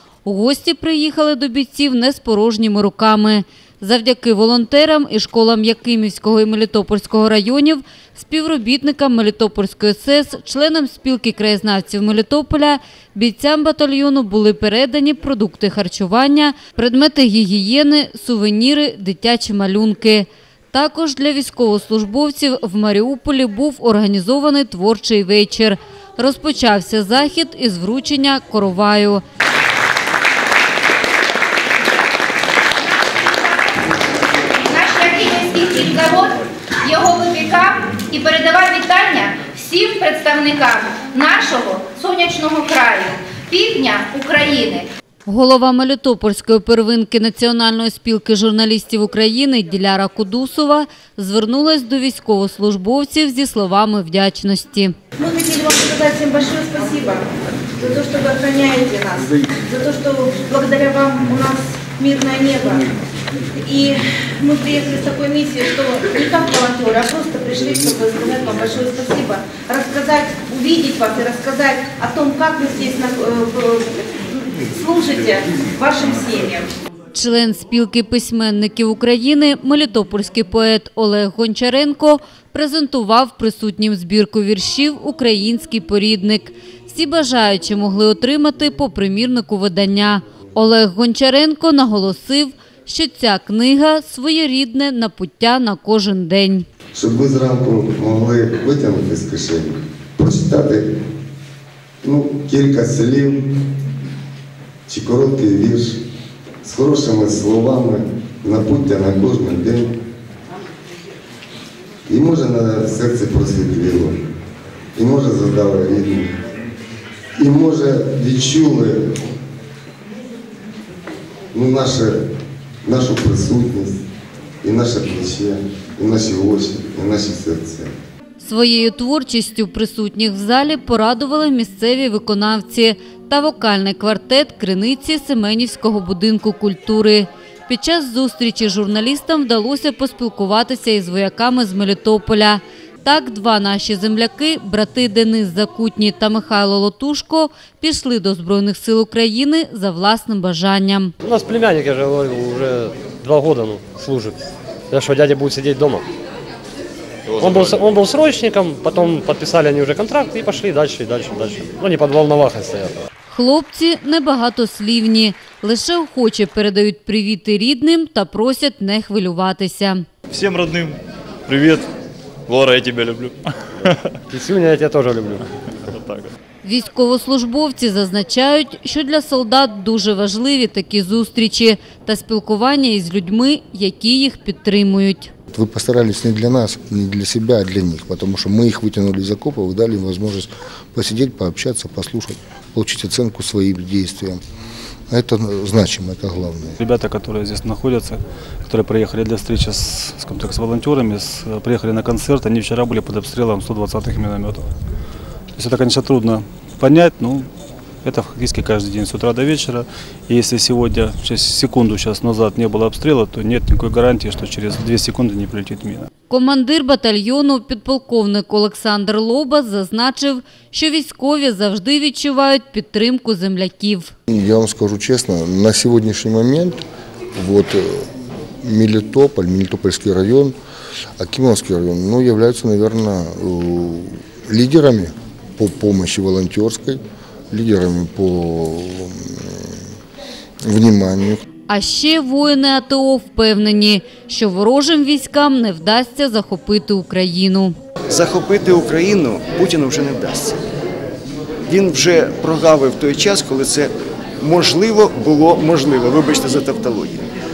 У гості приїхали до бійців не з порожніми руками. Завдяки волонтерам і школам Якимівського і Мелітопольського районів, співробітникам Мелітопольської СЕС, членам спілки краєзнавців Мелітополя, бійцям батальйону були передані продукти харчування, предмети гігієни, сувеніри, дитячі малюнки. Також для військовослужбовців в Маріуполі був організований творчий вечір. Розпочався захід із вручення короваю. Хлібзавод його випікав і передавав вітання всім представникам нашого сонячного краю, півдня України. Голова Мелітопольської первинки Національної спілки журналістів України Діляра Кудусова звернулась до військовослужбовців зі словами вдячності. Мы хотели вам сказать всем большое спасибо за то, что вы охраняете нас, за то, что благодаря вам у нас мирное небо. И мы приехали с такой миссией, что не как волонтеры, а просто пришли, чтобы сказать вам большое спасибо, рассказать, увидеть вас и рассказать о том, как вы здесь э, служите вашим семьям. Член спілки письменників України, Мелітопольський поет Олег Гончаренко, презентував присутнім збірку віршів Український порідник. Всі бажаючі могли отримати по примірнику видання. Олег Гончаренко наголосив що ця книга своєрідне напуття на кожен день. щоб ви зранку могли витягнути з кишені, прочитати ну, кілька слів чи короткий вірш з хорошими словами, напуття на кожен день. І може на серці просвітліло, і може задали рідні, і може відчули ну, наше, нашу присутність, і наше плече, і наші очі, і наші серця. Своєю творчістю присутніх в залі порадували місцеві виконавці та вокальний квартет Криниці Семенівського будинку культури. Під час зустрічі журналістам вдалося поспілкуватися із вояками з Мелітополя. Так, два наші земляки, брати Денис Закутні та Михайло Лотушко, пішли до Збройних сил України за власним бажанням. У нас племянник, я вже говорив, вже два роки ну, служить. Я що дядя буде сидіти вдома. Он был, он был срочником, потім підписали они вже контракт і пішли далі, далі, далі. Вони ну, не под волновахой стоят. Хлопці небагатослівні, лише охоче передають привіти рідним та просять не хвилюватися. Всім родним привіт. Лора, я тебе люблю. Кисюня, я тебе теж люблю. Військовослужбовці зазначають, що для солдат дуже важливі такі зустрічі та спілкування із людьми, які їх підтримують. Ви постарались не для нас, не для себе, а для них, тому що ми їх витягнули з окопів і дали їм можливість посидіти, пообщатися, послухати, отримати оцінку своїм діям. Это значимо, это главное. Ребята, которые здесь находятся, которые приехали для встречи с, скажем так, с волонтерами, с- приехали на концерт, они вчера были под обстрелом 120-х минометов. То есть это, конечно, трудно понять, но это фактически каждый день с утра до вечера. И если сегодня, сейчас, секунду сейчас назад не было обстрела, то нет никакой гарантии, что через 2 секунды не прилетит мина. Командир батальйону, підполковник Олександр Лоба, зазначив, що військові завжди відчувають підтримку земляків. Я вам скажу честно, на сегодняшний момент вот э, Мелитополь, Мелитопольский район, Акимовский район, ну, являются, наверное, э, лидерами по помощи волонтерской, лидерами по м, вниманию. А ще воїни АТО впевнені, що ворожим військам не вдасться захопити Україну. захопити Україну Путіну вже не вдасться. Він вже прогавив той час, коли це можливо було можливо. Вибачте за тавтологію.